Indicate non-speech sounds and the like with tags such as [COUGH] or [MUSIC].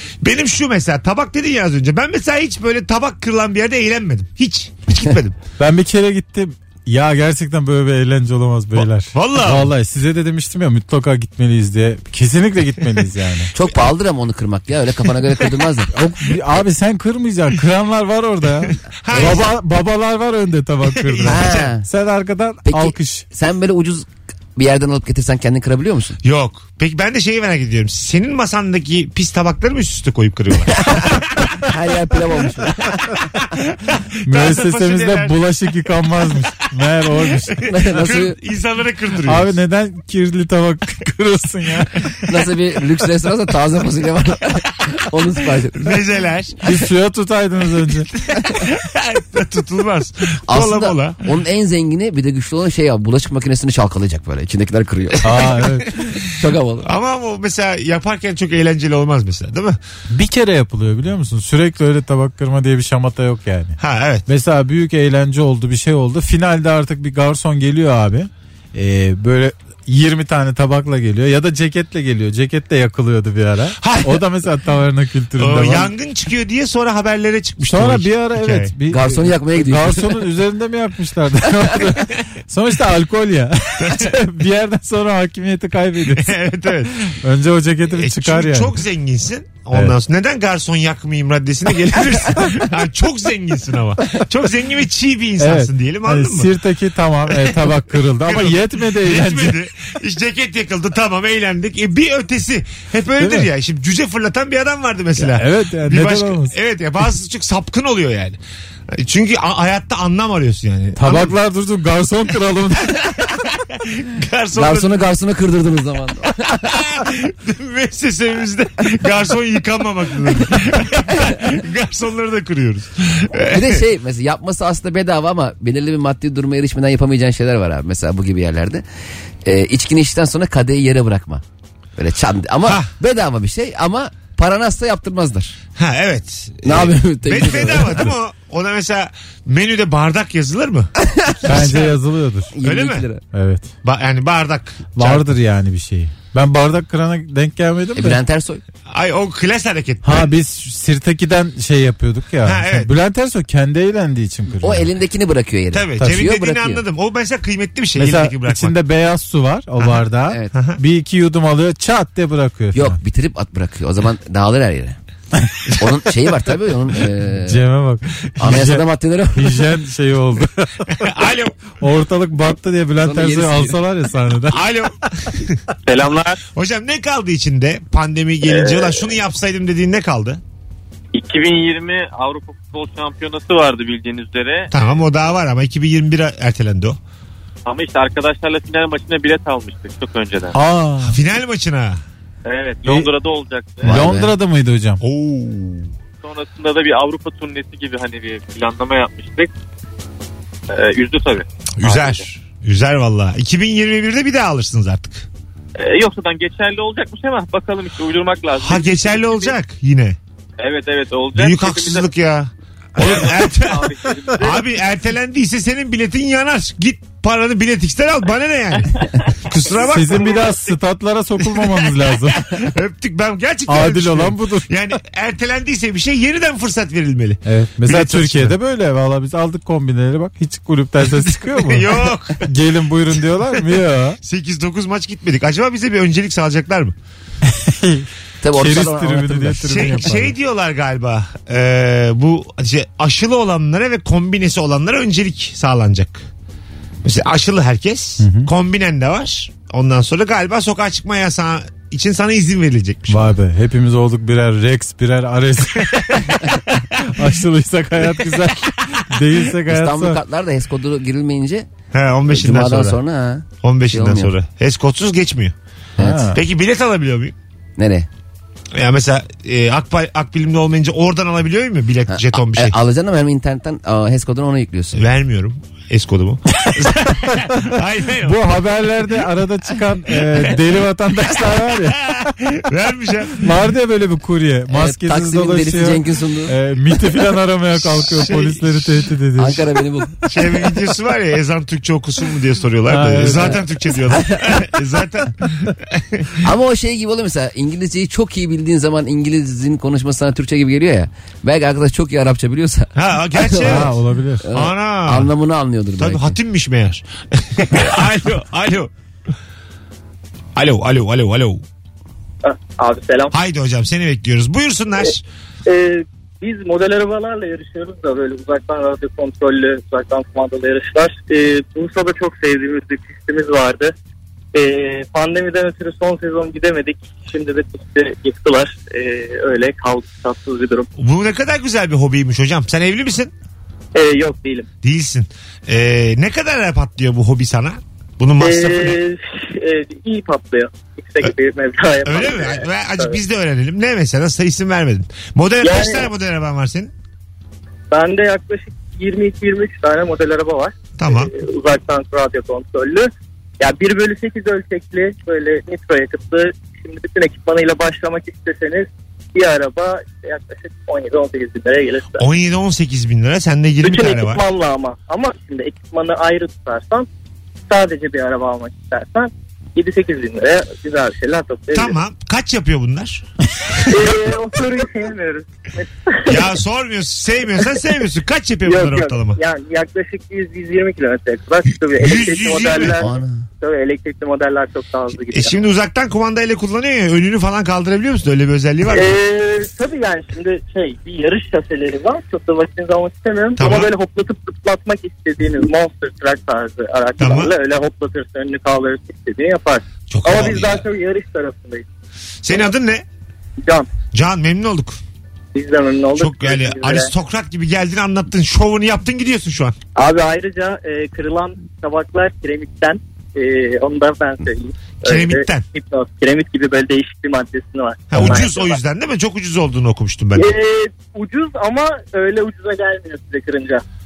Benim şu mesela tabak dedin ya az önce. Ben mesela hiç böyle tabak kırılan bir yerde eğlenmedim. Hiç. Hiç gitmedim. Ben bir kere gittim. Ya gerçekten böyle bir eğlence olamaz beyler. vallahi. Vallahi size de demiştim ya mutlaka gitmeliyiz diye. Kesinlikle gitmeliyiz yani. Çok pahalıdır ama onu kırmak ya. Öyle kafana göre kırdırmazlar. Bir- Abi sen kırmayacaksın. Kıranlar var orada ya. Baba, babalar var önde tabak kırdılar. Ha. sen arkadan Peki alkış. sen böyle ucuz bir yerden alıp getirsen kendini kırabiliyor musun? Yok. Peki ben de şeyi merak ediyorum. Senin masandaki pis tabakları mı üst üste koyup [LAUGHS] kırıyorlar? Her yer pilav olmuş. Müessesemizde fasulyeler. bulaşık yıkanmazmış. Meğer oymuş. nasıl, Kır, insanlara kırdırıyor. Abi neden kirli tabak [LAUGHS] kırılsın ya? nasıl bir lüks restoransa taze fasulye var. [LAUGHS] onu sipariş et. Mezeler [LAUGHS] Bir suya tutaydınız önce. tutulmaz. Kola Aslında mola. onun en zengini bir de güçlü olan şey ya bulaşık makinesini çalkalayacak böyle. İçindekiler kırıyor. [LAUGHS] Aa evet. Çok havalı. Ama bu mesela yaparken çok eğlenceli olmaz mesela değil mi? Bir kere yapılıyor biliyor musun? Sürekli öyle tabak kırma diye bir şamata yok yani. Ha evet. Mesela büyük eğlence oldu bir şey oldu. Finalde artık bir garson geliyor abi. Ee, böyle 20 tane tabakla geliyor ya da ceketle geliyor. Ceketle yakılıyordu bir ara. Hayır. O da mesela taverna kültüründe O, var. yangın çıkıyor diye sonra haberlere çıkmış. Sonra demek bir ara hikaye. evet. Bir, Garsonu yakmaya gidiyor. [LAUGHS] Garsonun üzerinde mi yapmışlardı? Sonuçta alkol ya. [LAUGHS] bir yerden sonra hakimiyeti kaybediyorsun. [LAUGHS] evet [LAUGHS] evet. Önce o ceketi bir E, çıkar çünkü yani. Çok zenginsin. Ondan Evet. sonra neden garson yakmayayım maddesine gelebilirsin. [LAUGHS] yani çok zenginsin ama. Çok zengin ve çiğ bir insansın diyelim Hani anladın mı? Sirtaki tamam e, tabak kırıldı ama Kırıldı. yetmedi eğlence. Geçmedi. İşte ceket yakıldı tamam eğlendik. E, bir ötesi hep öyledir mi? ya. Şimdi cüce fırlatan bir adam vardı mesela. Ya evet ya, Bir neden olmasın? Evet ya bazısı çok sapkın oluyor yani. Çünkü a- hayatta anlam arıyorsun yani. Anladın mı? Tabaklar dursun [LAUGHS] garson kıralım. Garson Garsonu garsonu kırdırdınız zaman. [LAUGHS] müessesemizde garson [LAUGHS] yıkanmamaktadır. Garsonları da kırıyoruz. [LAUGHS] bir de şey mesela yapması aslında bedava ama belirli bir maddi duruma erişmeden yapamayacağın şeyler var abi. Mesela bu gibi yerlerde. Ee, içkini içtikten sonra kadehi yere bırakma. Böyle çan ama Hah. bedava bir şey ama paran azsa yaptırmazlar. Ee, Ha evet. Ne yapıyorsun? Be- bedava değil mi o? Ona mesela menüde bardak yazılır mı? Bence yazılıyordur. 22 Öyle mi? lira. Evet. Ba- yani bardak. Vardır yani bir şeyi. Ben bardak kırana denk gelmedim de. E, Bülent Ersoy. Ay o klas hareket. Ha biz Sirteki'den şey yapıyorduk ya. Ha, evet. Bülent Ersoy kendi eğlendiği için kırıyor. O elindekini bırakıyor yerine. Tabii. Taşıyor, Cemil dediğini bırakıyor. anladım. O mesela kıymetli bir şey. Mesela elindeki bırakmak. içinde beyaz su var o bardağa. evet. Bir iki yudum alıyor çat diye bırakıyor. Yok falan. bitirip at bırakıyor. O zaman dağılır her yere. onun şeyi var tabii onun e, Cem'e bak. anayasada maddeleri var. Hijyen şeyi oldu. [LAUGHS] [LAUGHS] Alo. Ortalık battı diye Bülent Sonra Ersoy'u gerisi- alsalar ya sahneden. Alo. Selamlar. Hocam ne kaldı içinde? Pandemi gelince ulan şunu yapsaydım dediğin ne kaldı? 2020 Avrupa Futbol Şampiyonası vardı bildiğiniz üzere. Tamam o daha var ama 2021 ertelendi o. Ama işte arkadaşlarla final maçına bilet almıştık çok önceden. [LAUGHS] Aa, Final maçına. Evet Londra'da olacaktı. Vay be. Londra'da mıydı hocam? Oo. Sonrasında da bir Avrupa turnesi gibi hani bir planlama yapmıştık. Ee, üzdü tabii. Üzer. Üzer valla. 2021'de bir daha alırsınız artık. Ee, yoksa geçerli olacakmış ama bakalım işte uydurmak lazım. Ha geçerli olacak yine. Evet evet olacak. Büyük Hepimiz- haksızlık ya. [LAUGHS] Oğlum erte- Tarihlerimizi- Abi ertelendiyse senin biletin yanar. Git paranı bilet X'ten al. Bana ne [LAUGHS] yani? Kusura bakma. Sizin biraz statlara [LAUGHS] sokulmamanız lazım. Öptük ben gerçekten öyle Adil düşünüyorum. olan budur. Yani ertelendiyse bir şey yeniden fırsat verilmeli. Evet. Mesela Bilet Türkiye'de böyle. Valla biz aldık kombineleri bak. Hiç kulüpten ses çıkıyor [LAUGHS] mu? E, Yok. [LAUGHS] Gelin buyurun diyorlar mı? Yok. 8-9 maç gitmedik. Acaba bize bir öncelik sağlayacaklar mı? Tabii ortada Keriz onu tribünü diye anlatırlar. tribün Şey, yaparlar. şey diyorlar galiba. e, bu şey, aşılı olanlara ve kombinesi olanlara öncelik sağlanacak. Mesela aşılı herkes. Kombinen de var. Ondan sonra galiba sokağa çıkma yasağı için sana izin verilecekmiş. Vay be hepimiz olduk birer Rex birer Ares. [LAUGHS] Aşılıysak hayat güzel. Değilsek hayat İstanbul zor. katlar da HES kodu girilmeyince He 15'inden Cuma'dan sonra. sonra, ha. 15'inden Şey olmuyor. sonra. Eskotsuz geçmiyor. Evet. Ha. Peki bilet alabiliyor muyum? Nereye? Ya mesela e, Akpa- Akbilim'de olmayınca oradan alabiliyor muyum bilet, jeton bir şey? E, E, alacaksın ama hem internetten aa, HES kodunu ona yüklüyorsun. Vermiyorum. Es [LAUGHS] kodumu. hayır hayır. Bu haberlerde arada çıkan e, deli vatandaşlar var ya. Vermiş ya. Vardı ya böyle bir kurye. Evet, Maskesiz E, Taksim'in delisi dolaşıyor. Cenk'in sunduğu. E, miti falan aramaya kalkıyor. Şey- Polisleri tehdit ediyor. Ankara [LAUGHS] beni bul. Şey bir videosu var ya ezan Türkçe okusun mu diye soruyorlar da. Ha, evet. Zaten Türkçe diyor [LAUGHS] adam. E, Zaten. Ama o şey gibi oluyor mesela İngilizceyi çok iyi bildiğin zaman İngiliz'in konuşması sana Türkçe gibi geliyor ya. Belki arkadaş çok iyi Arapça biliyorsa Ha gerçi Ha, evet. olabilir. Ana. anlamını anlıyordur Tabii belki. hatimmiş meğer. [LAUGHS] alo alo. Alo alo alo alo. [LAUGHS] Abi selam. Haydi hocam seni bekliyoruz. Buyursunlar. Ee, biz model arabalarla yarışıyoruz da böyle uzaktan radyo kontrollü, uzaktan kumandalı yarışlar. Ee, Bursa'da çok sevdiğimiz bir pistimiz vardı. Ee, pandemiden ötürü son sezon gidemedik. Şimdi de pisti yıktılar. Ee, öyle kaldı tatsız bir durum. Bu ne kadar güzel bir hobiymiş hocam. Sen evli misin? Ee, yok değilim. Değilsin. Ee, ne kadar patlıyor bu hobi sana? Bunun masrafı ne? Ee, e, iyi patlıyor. Yüksek bir mevla yapalım. Öyle mi? Ee, Ve Acık tabii. biz de öğrenelim. Ne mesela? Sayı isim vermedin. Model kaç Yani- tane model araban var senin? Bende yaklaşık 22-23 tane model araba var. Tamam. Ee, uzaktan radyo kontrollü. Ya 1 bölü 8 ölçekli böyle nitro yakıtlı. Şimdi bütün ekipmanıyla başlamak isteseniz bir araba işte yaklaşık 17-18 bin liraya gelir. Ee, 17-18 bin lira. Sende 20 Bütün tane var. ekipmanla ama. Ama şimdi ekipmanı ayrı tutarsan sadece bir araba almak istersen 7-8 bin liraya güzel bir şeyler toplayabilirsin. Tamam. Kaç yapıyor bunlar? [LAUGHS] Ee, o soruyu [LAUGHS] sevmiyoruz. ya sormuyorsun. Sevmiyorsan sevmiyorsun. Kaç yapıyor bunlar yok ortalama? yok. Yani yaklaşık 100-120 kilometreye kadar. 100, Tabii elektrikli 120. modeller, Ana. tabii elektrikli modeller çok daha hızlı gidiyor. E şimdi uzaktan kumandayla kullanıyor ya. Önünü falan kaldırabiliyor musun? Öyle bir özelliği var mı? [LAUGHS] Ee, tabii yani şimdi şey bir yarış şaseleri var. Çok da vaktinizi almak istemiyorum. Tamam. Ama böyle hoplatıp zıplatmak istediğiniz monster truck tarzı araçlarla Tamam. öyle hoplatırsın önünü kaldırırsın istediğini yapar. Çok Ama havalı biz ya. daha çok yarış tarafındayız. Senin adın ne? Can Can memnun olduk. biz de memnun olduk. Çok yani Görüşmek üzere. aristokrat gibi geldin anlattın. Şovunu yaptın gidiyorsun şu an. Abi ayrıca e, kırılan tabaklar kiremitten Ee, onu da ben söyleyeyim. Kiremitten. Önce hipnoz, kiremit gibi böyle değişik bir maddesini var. Ha, ucuz o yüzden değil mi? Çok ucuz olduğunu okumuştum ben. Ee, ucuz ama öyle ucuza gelmiyor size kırınca.